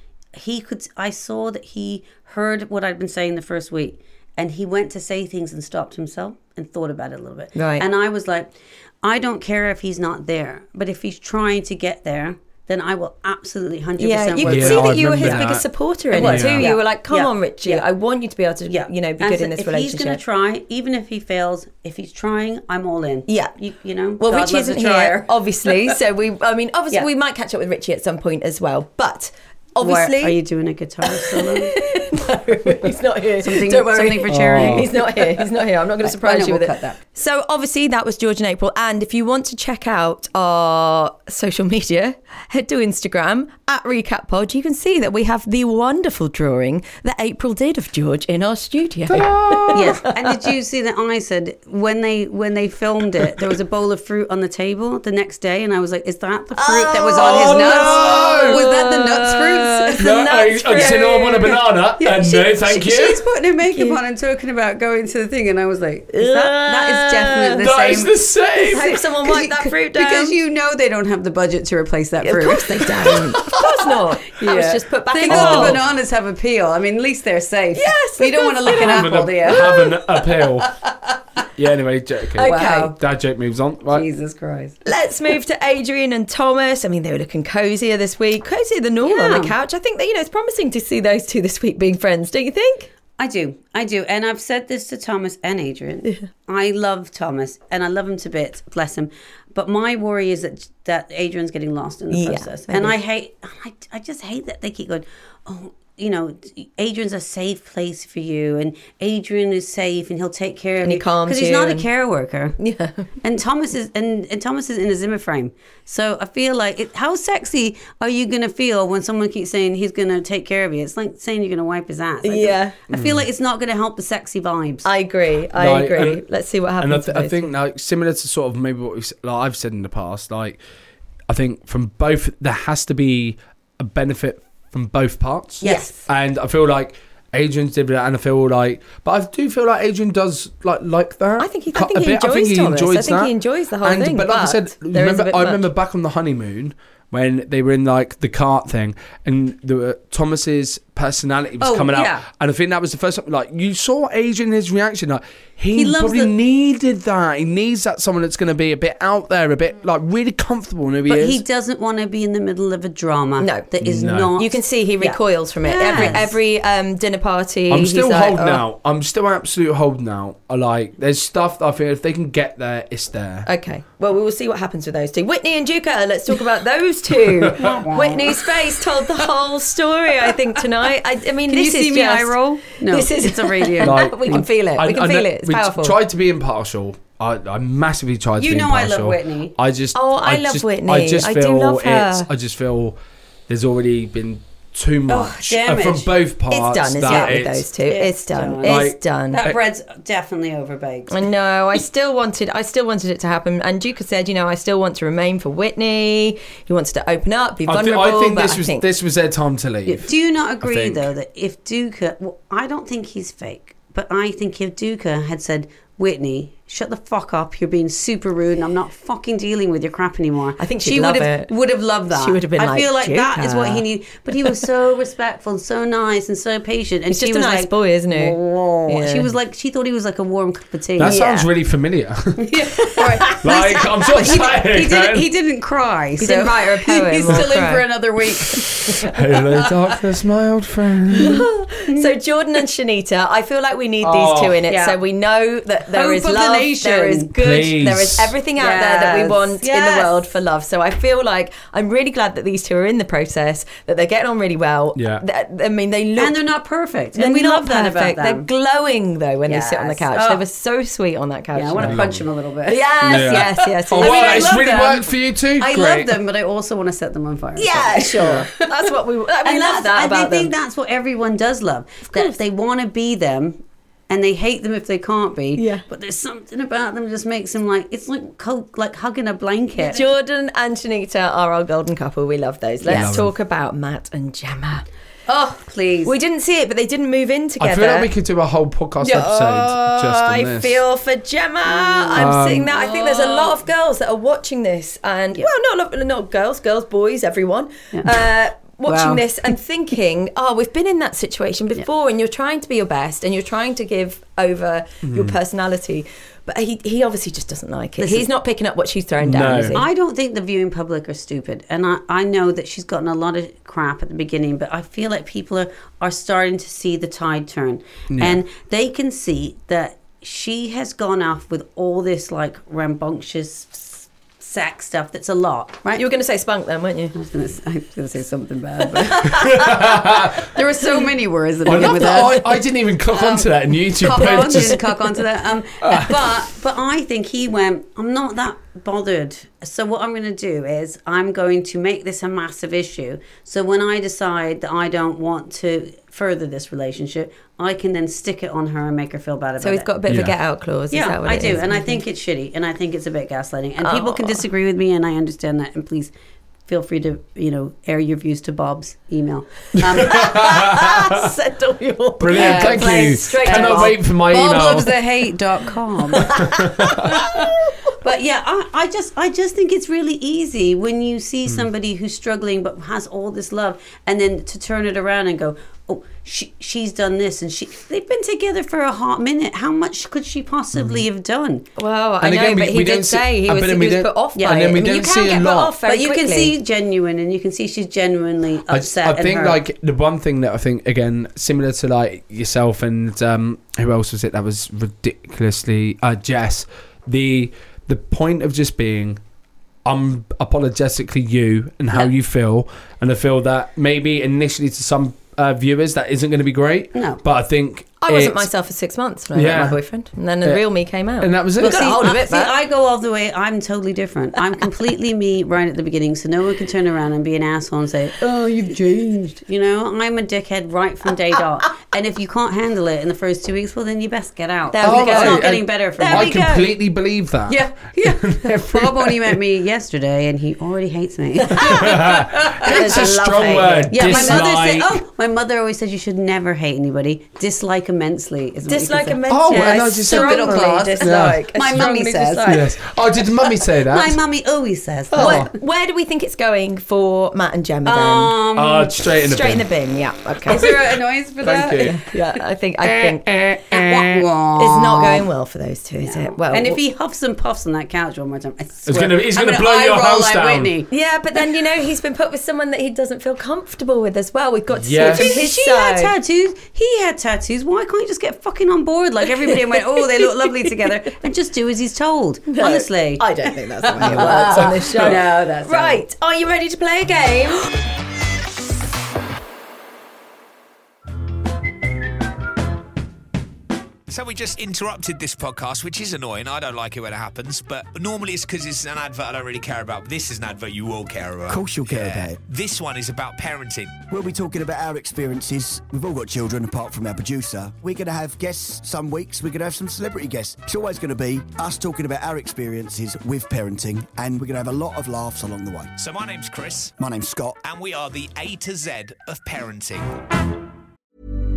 he could. I saw that he heard what I'd been saying the first week, and he went to say things and stopped himself and thought about it a little bit. Right. And I was like, I don't care if he's not there, but if he's trying to get there, then I will absolutely hundred Yeah, percent. you work could with see him. I that you were his remember biggest that. supporter in Yeah. it too. Yeah. You were like, "Come Yeah. on, Richie, Yeah. I want you to be able to, Yeah. you know, be And good so in this if relationship." he's going to try, even if he fails, if he's trying, I'm all in. Yeah. You, you know? Well, God Richie loves a isn't here, trier. obviously. So we, I mean, obviously, Yeah. we might catch up with Richie at some point as well. But Where- obviously, are you doing a guitar solo? he's not here. Something- Don't worry. something for charity. Oh. He's not here. He's not here. I'm not going to surprise no, you with we'll it. cut that. So obviously, that was George and April. And if you want to check out our social media, head to Instagram at Recap Pod. You can see that we have the wonderful drawing that April did of George in our studio. yes. And did you see that I said when they when they filmed it, there was a bowl of fruit on the table the next day, and I was like, "Is that the fruit that was Oh, on his nuts? Was that the nuts fruits?" The nuts Oh, I, I said, fruit. "Oh, I want a banana. and she- no, thank she- you. She's putting her makeup on and talking about going to the thing, and I was like, is that, "That is definitely the That same." is the same. Hope someone 'Cause wiped you- that fruit down. because you know they don't have the budget to replace that Of fruit. course they don't. of course not. That was just put back They in the know bowl. the bananas have a peel. I mean, at least they're safe. Yes, you of don't course want to look they an don't. Having apple, do a, you? having a pill. Yeah. Anyway, joking. Wow. Dad joke moves on. Right. Jesus Christ. Let's move to Adrian and Thomas. I mean, they were looking cozier this week, cozier than normal on the Yeah. couch. I think that you know it's promising to see those two this week being friends, don't you think? I do. I do. And I've said this to Thomas and Adrian. I love Thomas and I love him to bits, bless him. But my worry is that that Adrian's getting lost in the Yeah, process. maybe. And I hate I, I just hate that they keep going, "Oh, you know, Adrian's a safe place for you and Adrian is safe and he'll take care of And he you calms he's you not and- a care worker. Yeah. And Thomas is and, and Thomas is in a Zimmer frame. So I feel like it, how sexy are you gonna feel when someone keeps saying he's gonna take care of you? It's like saying you're gonna wipe his ass. I don't- Yeah. I feel like it's not gonna help the sexy vibes. Hmm. I agree. I Like, agree. and- Let's see what happens. And I, th- with I those think like similar to sort of maybe what we've, s- like I've said in the past, like I think from both there has to be a benefit from both parts. Yes. And I feel like Adrian's did that, and I feel like, but I do feel like Adrian does like like that. I think he- I Cut think a he bit. enjoys Thomas. I think he enjoys the whole and, thing, But like I but said, there is a remember, bit I much. remember back on the honeymoon when they were in like the cart thing, and the were Thomas's personality was Oh, coming yeah. out, and I think that was the first time. Like you saw Adrian, his reaction, like he, He loves probably the- needed that. He needs that someone that's going to be a bit out there, a Mm. bit like really comfortable in who he But is. he doesn't want to be in the middle of a drama. No. that is No. not. You can see he Yeah. recoils from it. Yes. Every every um, dinner party, I'm he's still like, holding "Oh, out. I'm still absolute holding out. I like there's stuff that I feel if they can get there, it's there. Okay. Well, we will see what happens with those two. Whitney and Duca, let's talk about those two. Whitney's face told the whole story, I think, tonight. I, I mean, Can this you see is me just, eye roll? No, this is it's a radio. Like, Oh, we can feel it. I- we can I feel know- it. It's we powerful. tried to be impartial. I, I massively tried to You be know I love impartial. Whitney. I just Oh, I love just- Whitney. I just I do feel love it's her. I just feel there's already been too much uh, damage. from both parts. Oh, it's done, isn't it, that with it's- those two? It's done. done. Like- it's done. that bread's definitely overbaked. I know. I still wanted. I still wanted it to happen. And Duca said, "You know, I still want to remain for Whitney. He wants to open up, be I, thi- vulnerable." I think but this I was think this was their time to leave. Do you not agree think. though that if Duca, well, I don't think he's fake, but I think if Duca had said, "Whitney, shut the fuck up, you're being super rude, and I'm not fucking dealing with your crap anymore," I think she'd she love would have it. would have loved that. She would have been I like, feel like that is what "Duca." he needed. But he was so respectful and so nice and so patient. And He's she just a was nice like, boy, isn't he? "Whoa." Yeah. She was like, she thought he was like a warm cup of tea. That sounds really familiar. like I'm just he, saying. he didn't. man. He didn't cry. He didn't write her a poem He's or still in cry. for another week. Hello, darkness, my old friend. So Jordan and Shanita, I feel like we need these Oh, two in it, yeah. so we know that there Hope is of the love, nation. there is good, Please. there is everything out there that we Yes. want in Yes. the world for love. So I feel like I'm really glad that these two are in the process, that they're getting on really well. Yeah. Th- I mean, they look and they're not perfect. they're and we not love that about perfect. them. They're glowing though when they sit on the Yes. couch. Oh. They were so sweet on that couch. yeah, I want to punch him a little bit. yes, Yeah. yes, yes, Oh, yes. wow, mean, I it's love really them. worked for you too. I Great. love them, but I also want to set them on fire. Yeah, sure. That's what we. We love that's- that and about I think them. that's what everyone does love. That they want to be them, and they hate them if they can't be. Yeah. But there's something about them that just makes them like it's like co- like hugging a blanket. Jordan and Shanita are our golden couple. We love those. Let's Love 'em. talk about Matt and Gemma. Oh please, We didn't see it, but they didn't move in together. I feel like we could do a whole podcast episode just on I this. feel for Gemma. Mm. I'm seeing that. I think there's a lot of girls that are watching this, and well, not a lot- not girls, girls, boys, everyone. Uh, Watching Wow. this and thinking, oh, we've been in that situation before, and you're trying to be your best, and you're trying to give over Mm-hmm. your personality, but he, he obviously just doesn't like it. He's not picking up what she's throwing down. No. Is he? I don't think the viewing public are stupid. And I, I know that she's gotten a lot of crap at the beginning, but I feel like people are, are starting to see the tide turn. And they can see that she has gone off with all this like rambunctious s- sex stuff that's a lot, right? you were going to say spunk then, weren't you? I was gonna s- I was going to say something bad. But there were so many words that I went love with that. I, I didn't even click onto that and YouTube. cock page on, just- just cock onto that. Um, but but I think he went. I'm not that bothered. So what I'm going to do is I'm going to make this a massive issue. So when I decide that I don't want to further this relationship, I can then stick it on her and make her feel bad about it. So he's got a bit of Yeah. a get out clause. is Yeah, that what I it do, is? Mm-hmm. Oh. and I think it's shitty, and I think it's a bit gaslighting, and people can disagree with me, and I understand that, and please. Feel free to, you know, air your views to Bob's email. Um, Said all your- Brilliant, Yeah, thank play you. straight to Cannot Bob. wait for my email. boblovesthe.hate.com. but yeah, I, I just I just think it's really easy when you see Hmm. somebody who's struggling but has all this love, and then to turn it around and go, oh, she she's done this, and she they've been together for a hot minute. How much could she possibly Hmm. have done? Well, I And know, again, we- but he we did don't see- say he I was, bet he and we was don't- put off by and it. then we I mean, you don't can see a get put lot. off very but you can quickly. see genuine, and you can see she's genuinely I, upset. I and think hurt. like the one thing that I think again similar to like yourself and um, who else was it that was ridiculously uh, Jess the the point of just being I'm apologetically you and how you feel and I feel that maybe initially to some uh, viewers that isn't going to be great No. but I think I wasn't It's- myself for six months when I Yeah. met my boyfriend, and then the real me came out. And that was it. We got See, a hold of I- it, see, but I go all the way. I'm totally different. I'm completely me right at the beginning, so no one can turn around and be an asshole and say, "Oh, you've changed." You know, I'm a dickhead right from day dot. And if you can't handle it in the first two weeks, well, then you best get out. There we It's go. not I- getting better for There you. we Oh, I go. completely believe that. Yeah, yeah. Bob only met me yesterday, and he already hates me. there's It's a love strong hate. word. Yeah, my mother said. Dislike. Oh, my mother always says you should never hate anybody. Dislike immensely. Is what you can Dislike say. and mention. Oh, and I just said- strongly Middle class. dislike. Yeah. I My mummy strongly says. dislike. Yes. Oh, did mummy say that? My mummy always says that. What- where do we think it's going for Matt and Gemma? Then? Um, Oh, straight in the Straight bin. in the bin. Yeah. Okay. is there a noise for that? Thank you. yeah, I think I think it's Wah, wah. not going well for those two, is it? Well, And if w- he huffs and puffs on that couch one more time, I swear, gonna- he's I'm gonna gonna blow your eye roll house like down. Whitney. yeah, but then you know he's been put with someone that he doesn't feel comfortable with as well. We've got to Yes. see it She, from his she had side. tattoos. He had tattoos. Why can't you just get fucking on board like everybody and went, oh, they look lovely together, and just do as he's told? Honestly, I don't think that's the way it works on this show. No, that's not. right. Are you ready to play a game? So we just interrupted this podcast, which is annoying. I don't like it when it happens, but normally it's because it's an advert I don't really care about. This is an advert you will care about. Of course you'll care about it. This one is about parenting. We'll be talking about our experiences. We've all got children, apart from our producer. We're going to have guests some weeks. We're going to have some celebrity guests. It's always going to be us talking about our experiences with parenting, and we're going to have a lot of laughs along the way. So my name's Chris, My name's Scott. and we are the A to Z of parenting.